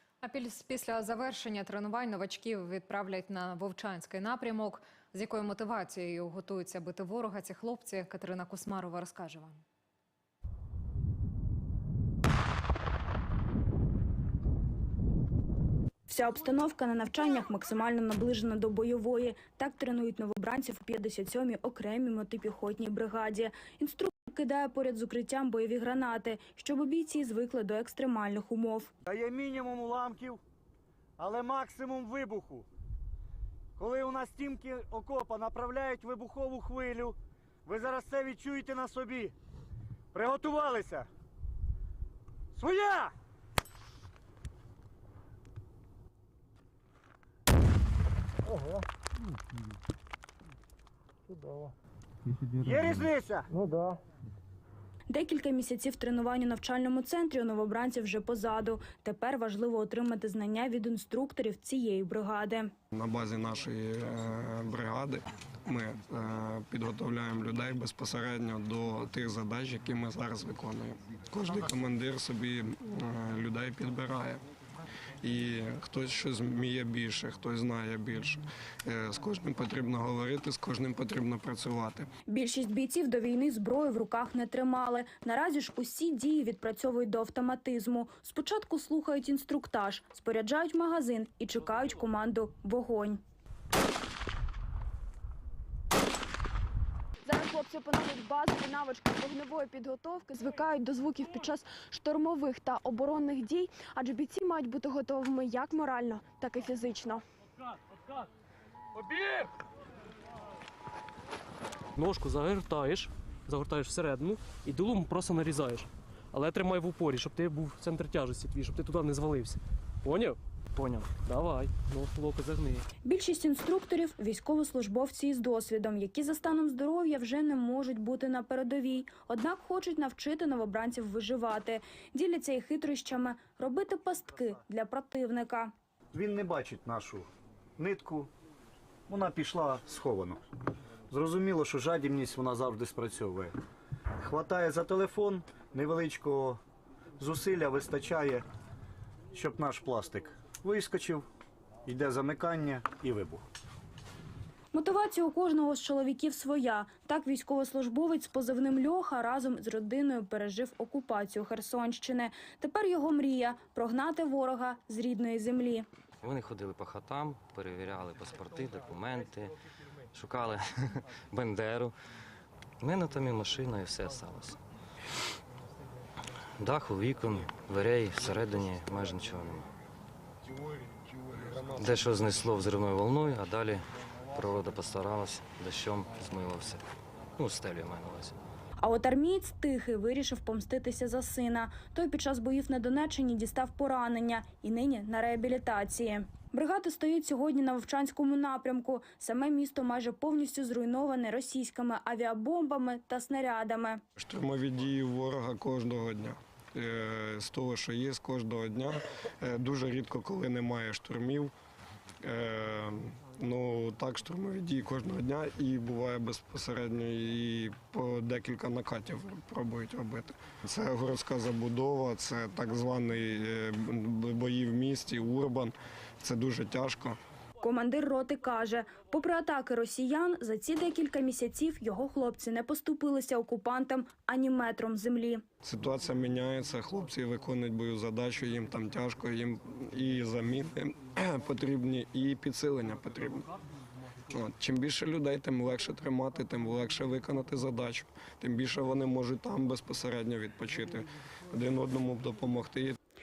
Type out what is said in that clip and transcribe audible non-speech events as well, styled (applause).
А піс- після завершення тренувань новачків відправлять на Вовчанський напрямок. З якою мотивацією готуються бити ворога ці хлопці, Катерина Космарова розкаже вам. Вся обстановка на навчаннях максимально наближена до бойової. Так тренують новобранців у 57-й окремій мотопіхотній бригаді. Інструктор кидає поряд з укриттям бойові гранати, щоб бійці звикли до екстремальних умов. Дає мінімум уламків, але максимум вибуху. Коли у нас стінки окопа направляють вибухову хвилю, ви зараз це відчуєте на собі. Приготувалися. Своя! Чудово. Є різниця? Ну так. Да. Декілька місяців тренувань у навчальному центрі у новобранців вже позаду. Тепер важливо отримати знання від інструкторів цієї бригади. На базі нашої е, бригади ми е, підготовляємо людей безпосередньо до тих задач, які ми зараз виконуємо. Кожен командир собі е, людей підбирає. І хтось щось вміє більше, хтось знає більше. Е, З кожним потрібно говорити, з кожним потрібно працювати. Більшість бійців до війни зброю в руках не тримали. Наразі ж усі дії відпрацьовують до автоматизму. Спочатку слухають інструктаж, споряджають магазин і чекають команду вогонь. Зараз хлопці опановують базові навички вогневої підготовки, звикають до звуків під час штурмових та оборонних дій, адже бійці мають бути готовими як морально, так і фізично. Ножку загортаєш, загортаєш всередину і дулом просто нарізаєш. Але тримай в упорі, щоб ти був в центр тяжесті твій, щоб ти туди не звалився. Поняв? Поняв. Давай, ну, локо загни. Більшість інструкторів військовослужбовці із досвідом, які за станом здоров'я вже не можуть бути на передовій, однак хочуть навчити новобранців виживати, діляться і хитрощами, робити пастки для противника. Він не бачить нашу нитку. Вона пішла сховано. Зрозуміло, що жадібність вона завжди спрацьовує. Хватає за телефон, невеличкого зусилля вистачає, щоб наш пластик вискочив, йде замикання і вибух. Мотивація у кожного з чоловіків своя. Так військовослужбовець з позивним Льоха разом з родиною пережив окупацію Херсонщини. Тепер його мрія прогнати ворога з рідної землі. Вони ходили по хатам, перевіряли паспорти, документи, шукали (laughs) бендеру. У мене там і машина, і все сталося. Даху, вікон, дверей всередині майже нічого немає. Дещо знесло взривною волною, а далі природа постаралась, дощом змило все. Ну, стелю я маю на увазі. А от армієць тихий вирішив помститися за сина. Той під час боїв на Донеччині дістав поранення і нині на реабілітації. Бригади стоїть сьогодні на Вовчанському напрямку. Саме місто майже повністю зруйноване російськими авіабомбами та снарядами. Штурмові дії ворога кожного дня. Е, З того, що є, з кожного дня. Е, Дуже рідко, коли немає штурмів. Е, Ну так, штурмові дії кожного дня і буває безпосередньо і по декілька накатів пробують робити. Це городська забудова, це так званий бої в місті, урбан. Це дуже тяжко. Командир роти каже, попри атаки росіян, за ці декілька місяців його хлопці не поступилися окупантам ані метром землі. Ситуація міняється, хлопці виконують бою задачу, їм там тяжко, їм і заміни (clears throat) потрібні, і підсилення потрібні. От. Чим більше людей, тим легше тримати, тим легше виконати задачу, тим більше вони можуть там безпосередньо відпочити, один одному допомогти.